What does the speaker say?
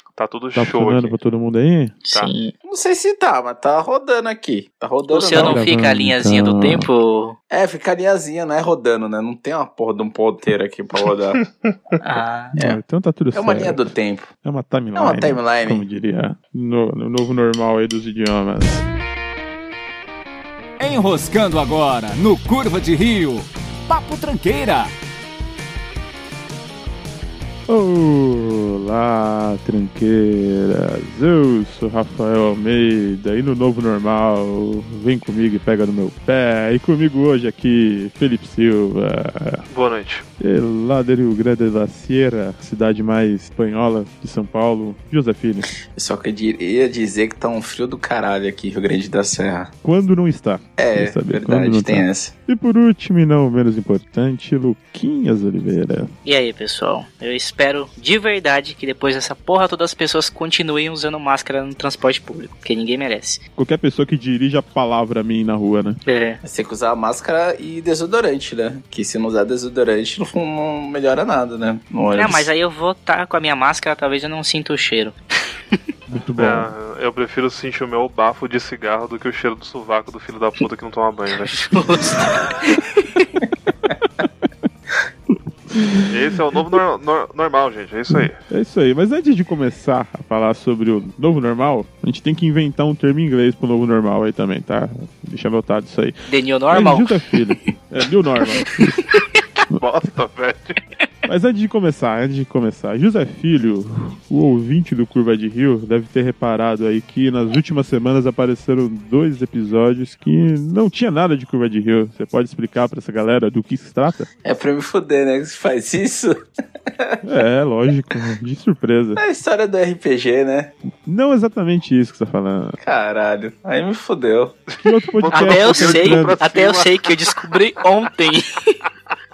Tá tudo Tá show funcionando aqui. pra todo mundo aí? Tá. Sim. Não sei se tá, mas tá rodando aqui. Tá rodando. Você não não. gravando, fica a linhazinha do então. tempo? É, fica linhazinha, não é rodando, né? Não tem uma porra de um ponteiro aqui pra rodar. Ah, É. Ah, Então tá tudo é uma certo. linha do tempo. É uma timeline. É uma timeline. Como diria. No, no novo normal aí dos idiomas. Enroscando agora no Curva de Rio. Papo Tranqueira. Olá, tranqueiras. Eu sou Rafael Almeida e no novo normal, vem comigo e pega no meu pé. E comigo hoje aqui, Felipe Silva. Boa noite. E lá do Rio Grande da Sierra, cidade mais espanhola de São Paulo, Josefine. Eu só queria dizer que tá um frio do caralho aqui, Rio Grande da Serra. Quando não está. É, Queria saber quando verdade, não tem tá. essa. E por último, e não menos importante, Luquinhas Oliveira. e aí, pessoal? Eu espero de verdade que depois dessa porra todas as pessoas continuem usando máscara no transporte público, porque ninguém merece. Qualquer pessoa que dirija a palavra a mim na rua, né? É. Mas tem que usar máscara e desodorante, né? Que se não usar desodorante, não, não melhora nada, né? No Ah, ônibus. mas aí eu vou estar com a minha máscara, talvez eu não sinta o cheiro. Muito bom. É, eu prefiro sentir o meu bafo de cigarro do que o cheiro do sovaco do filho da puta que não toma banho, né? velho. Esse é o novo nor- nor- normal, gente. É isso aí. É isso aí. Mas antes de começar a falar sobre o novo normal, a gente tem que inventar um termo em inglês pro novo normal aí também, tá? Deixa anotado isso aí. The new normal? Mas, Josefine, é, New Normal. Bosta, velho. Mas antes de começar, antes de começar, José Filho, o ouvinte do Curva de Rio, deve ter reparado aí que nas últimas semanas apareceram dois episódios que não tinha nada de Curva de Rio. Você pode explicar pra essa galera do que se trata? É pra me foder, né? Que Você faz isso. É, lógico, de surpresa. É a história do RPG, né? Não exatamente isso que você tá falando. Caralho. Aí me fodeu. Que outro podcast? Até eu você tá sei, entrando? até eu sei que eu descobri ontem.